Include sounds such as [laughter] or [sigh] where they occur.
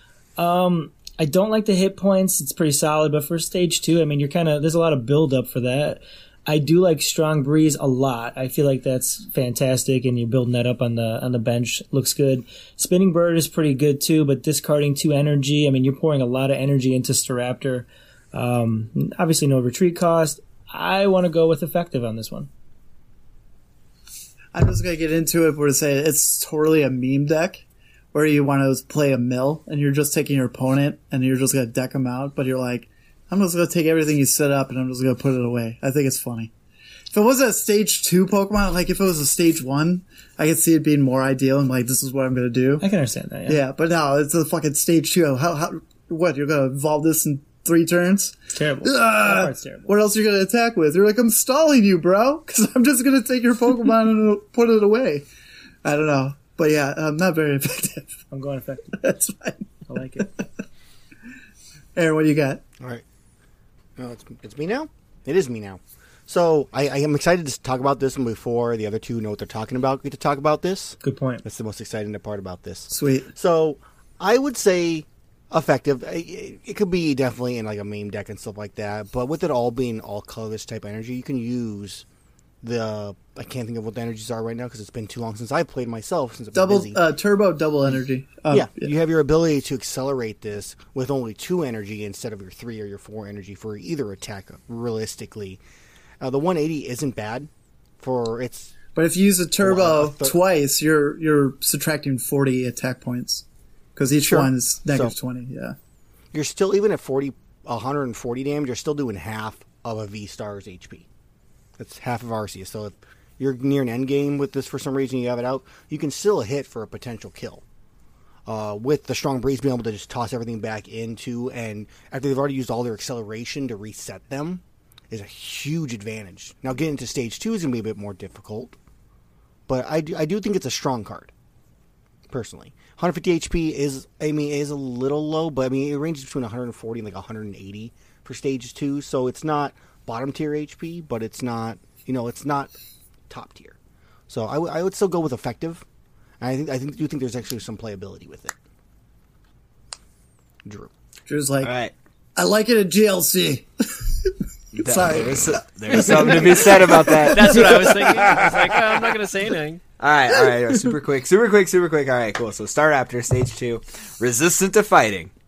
Um, I don't like the hit points. It's pretty solid, but for stage two, I mean, you're kind of there's a lot of build up for that. I do like Strong Breeze a lot. I feel like that's fantastic, and you're building that up on the on the bench. Looks good. Spinning Bird is pretty good too, but discarding two energy. I mean, you're pouring a lot of energy into Staraptor. Um, obviously, no retreat cost. I want to go with effective on this one. I'm just gonna get into it. Where to say it's totally a meme deck, where you want to play a mill and you're just taking your opponent and you're just gonna deck them out. But you're like, I'm just gonna take everything you set up and I'm just gonna put it away. I think it's funny. If it was a stage two Pokemon, like if it was a stage one, I could see it being more ideal and like this is what I'm gonna do. I can understand that. Yeah, Yeah, but no, it's a fucking stage two. How how what you're gonna evolve this in three turns? terrible. Ah! That part's terrible. What else are you gonna attack with? You're like, I'm stalling you, bro, because I'm just gonna take your Pokemon and [laughs] put it away. I don't know, but yeah, I'm not very [laughs] effective. I'm going effective. That's fine. I like it. Aaron, what do you got? All right. No, it's, it's me now? It is me now. So I, I am excited to talk about this one before the other two know what they're talking about. Get to talk about this. [laughs] Good point. That's the most exciting part about this. Sweet. So I would say effective. I- It, it could be definitely in like a meme deck and stuff like that. But with it all being all colorless type energy, you can use the. I can't think of what the energies are right now because it's been too long since I played myself. Since I've been Double busy. uh, turbo, double energy. Um, yeah, you have your ability to accelerate this with only two energy instead of your three or your four energy for either attack. Realistically, uh, the 180 isn't bad for its But if you use a turbo Well, I thought- twice, you're you're subtracting 40 attack points because each Sure. one is negative So- 20. Yeah. you're still even at 40 140 damage you're still doing half of a v star's hp that's half of arceus so if you're near an end game with this for some reason you have it out you can still hit for a potential kill uh, with the strong breeze being able to just toss everything back into, and after they've already used all their acceleration to reset them, is a huge advantage. Now getting to stage two is going to be a bit more difficult, but I do, I do think it's a strong card, personally. 150 HP is I mean is a little low, but I mean it ranges between 140 and like 180 for stage two, so it's not bottom tier HP, but it's not you know it's not top tier. So I, w- I would still go with effective. And I think I think do think there's actually some playability with it. Drew. Drew's like, All right. I like it at GLC. [laughs] Sorry. There's, there's something to be said [laughs] about that. That's what I was thinking. I was like, oh, I'm not going to say anything. All right, all right, all right, super quick, super quick, super quick. All right, cool. So Star Raptor, stage two, resistant to fighting.